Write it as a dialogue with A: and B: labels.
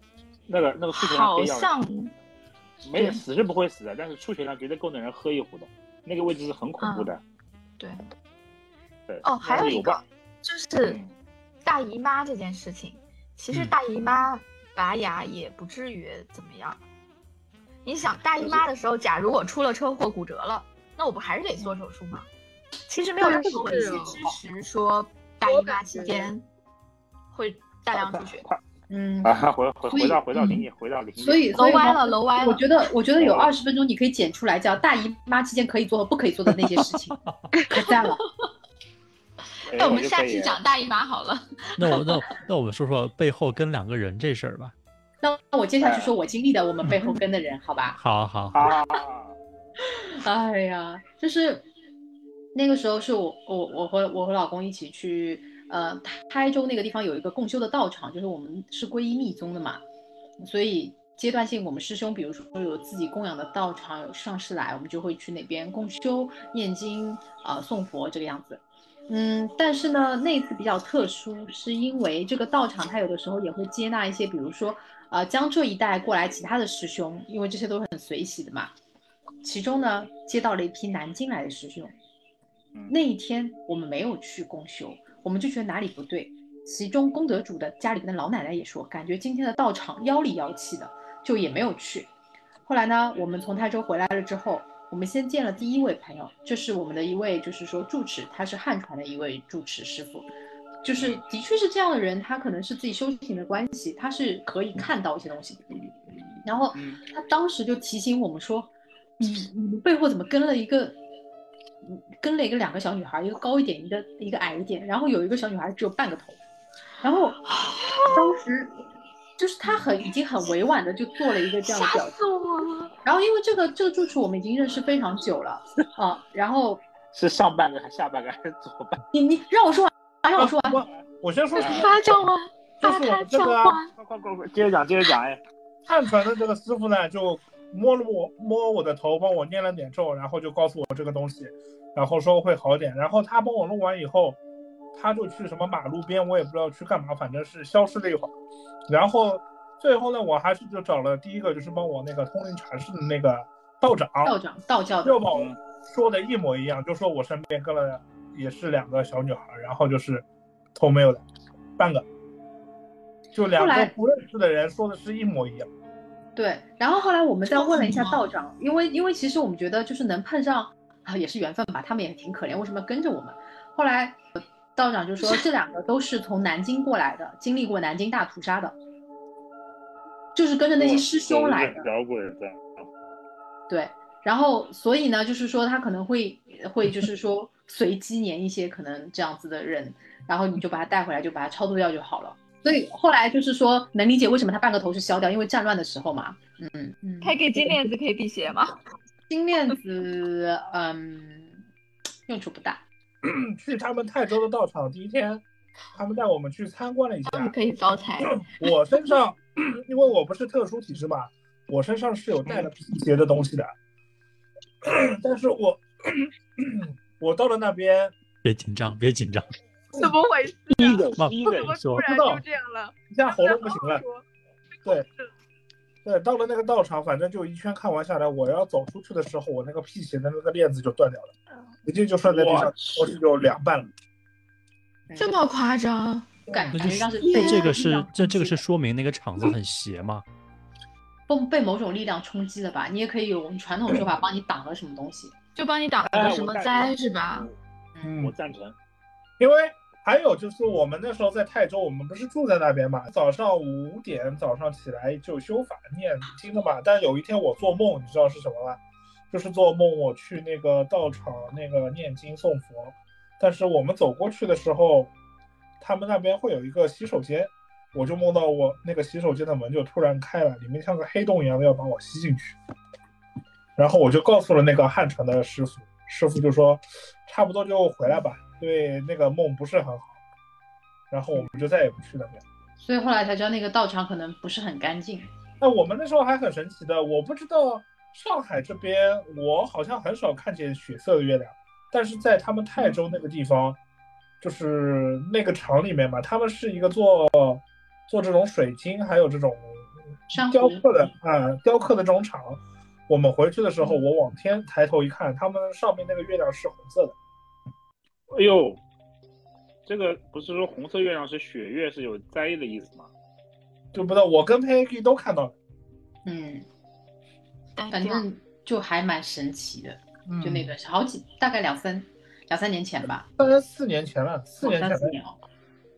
A: 那个那个出血量
B: 好像
A: 没死是不会死的，但是出血量绝对够那人喝一壶的。那个位置是很恐怖的。
B: 对，
A: 对。
B: 哦，还有一个就是大姨妈这件事情，其实大姨妈拔牙也不至于怎么样。你想大姨妈的时候，假如我出了车祸骨折了，那我不还是得做手术吗？其实没有任何文献支持说大姨妈期间。会大量出血。
A: 他
C: 嗯，
A: 啊，回回
C: 所以
A: 回到回到
C: 嗯
A: 灵异，回到灵异。
C: 所以所以呢我觉得我觉得有
A: 楼歪
C: 二十分钟你可以剪出来，叫大姨妈期间可以做和不可以做的那些事情，可赞了。
B: 那我们下期讲大姨妈好了。
D: 那我那那我们说说背后跟两个人这事儿吧。
C: 那我接下去说我经历的我们背后跟的人，好吧？
D: 好好
A: 好，
C: 哎呀，就是那个时候是我我我和我和老公一起去呃台州那个地方有一个共修的道场，就是我们是皈依密宗的嘛，所以阶段性我们师兄比如说有自己供养的道场有上师来，我们就会去那边共修念经啊、呃诵佛这个样子。嗯，但是呢，那次比较特殊，是因为这个道场它有的时候也会接纳一些，比如说呃江浙一带过来其他的师兄，因为这些都是很随喜的嘛。其中呢，接到了一批南京来的师兄。那一天我们没有去共修，我们就觉得哪里不对。其中功德主的家里边的老奶奶也说，感觉今天的道场妖里妖气的，就也没有去。后来呢，我们从泰州回来了之后，我们先见了第一位朋友，这是我们的一位就是说住持，他是汉传的一位住持师傅。就是的确是这样的人，他可能是自己修行的关系，他是可以看到一些东西。然后他当时就提醒我们说：“你你们背后怎么跟了一个，嗯跟了一个两个小女孩，一个高一点，一个一个矮一点，然后有一个小女孩只有半个头。”然后当时就是他很已经很委婉的就做了一个这样的表情。
B: 我了！
C: 然后因为这个这个住处我们已经认识非常久了 啊，然后
A: 是上半个还是下半个还是左半？
C: 你你让我说完，让我说完。
E: 我先说，
B: 发张吗，
E: 就是我们这个啊
A: 快快快快，接着讲，接着讲，哎，
E: 汉传的这个师傅呢，就摸了我摸我的头，帮我念了点咒，然后就告诉我这个东西，然后说会好点。然后他帮我弄完以后，他就去什么马路边，我也不知道去干嘛，反正是消失了一会儿。然后最后呢，我还是就找了第一个，就是帮我那个通灵禅师的那个道长，
C: 道长道教的
E: 就把我说的一模一样，就说我身边跟了也是两个小女孩，然后就是头没有的，半个，就两个不认识的人说的是一模一样。
C: 对，然后后来我们再问了一下道长，因为因为其实我们觉得就是能碰上啊也是缘分吧，他们也挺可怜，为什么要跟着我们？后来呃道长就说这两个都是从南京过来的，经历过南京大屠杀的，就是跟着那些师兄来的，对，然后所以呢，就是说他可能会会就是说随机粘一些可能这样子的人，然后你就把他带回来，就把他超度掉就好了。所以后来就是说能理解为什么他半个头是削掉，因为战乱的时候嘛。嗯嗯。
B: 可以给金链子可以辟邪吗？
C: 金链子，嗯，用处不大。
E: 去他们泰州的道场第一天，他们带我们去参观了一下。
B: 可以招财。
E: 我身上，因为我不是特殊体质嘛，我身上是有带了辟邪的东西的。但是我，我到了那边，
D: 别紧张，别紧张。
F: 怎么回事？
A: 第一个，
D: 慢
A: 第一个
F: 怎么突
D: 说
F: 然就这样了？
E: 一下喉咙不行了。对，对，到了那个道场，反正就一圈看完下来，我要走出去的时候，我那个辟邪的那个链子就断掉了，直接就摔在地上，我是就两半了。
B: 这么夸张？
C: 感觉像是被
D: 这个是这这个是说明那个场子很邪吗？
C: 被被某种力量冲击了吧？你也可以用我们传统说法帮你挡了什么东西。
B: 就帮你挡了什么灾是吧？
E: 嗯
A: 我赞成。
E: 因为还有就是我们那时候在泰州，我们不是住在那边嘛，早上五点早上起来就修法念经的嘛。但有一天我做梦，你知道是什么吗？就是做梦我去那个道场那个念经送佛，但是我们走过去的时候，他们那边会有一个洗手间，我就梦到我那个洗手间的门就突然开了，里面像个黑洞一样的要把我吸进去。然后我就告诉了那个汉城的师傅，师傅就说差不多就回来吧，对那个梦不是很好。然后我们就再也不去那边。
C: 所以后来才知道那个道场可能不是很干净。
E: 那我们那时候还很神奇的，我不知道上海这边，我好像很少看见血色的月亮，但是在他们泰州那个地方，就是那个厂里面嘛，他们是一个做做这种水晶还有这种雕刻的啊、雕刻的这种厂。我们回去的时候，我往天抬头一看，他们上面那个月亮是红色的。
A: 哎呦，这个不是说红色月亮是血月是有灾的意思吗？
E: 就不知道我跟 Peggy 都看到了。
C: 嗯，
B: 反
C: 反正就还蛮神奇的，
E: 嗯
C: 就那个好几大概两三两三年前吧，
E: 大概四年前了，四年前了
C: 三四年哦。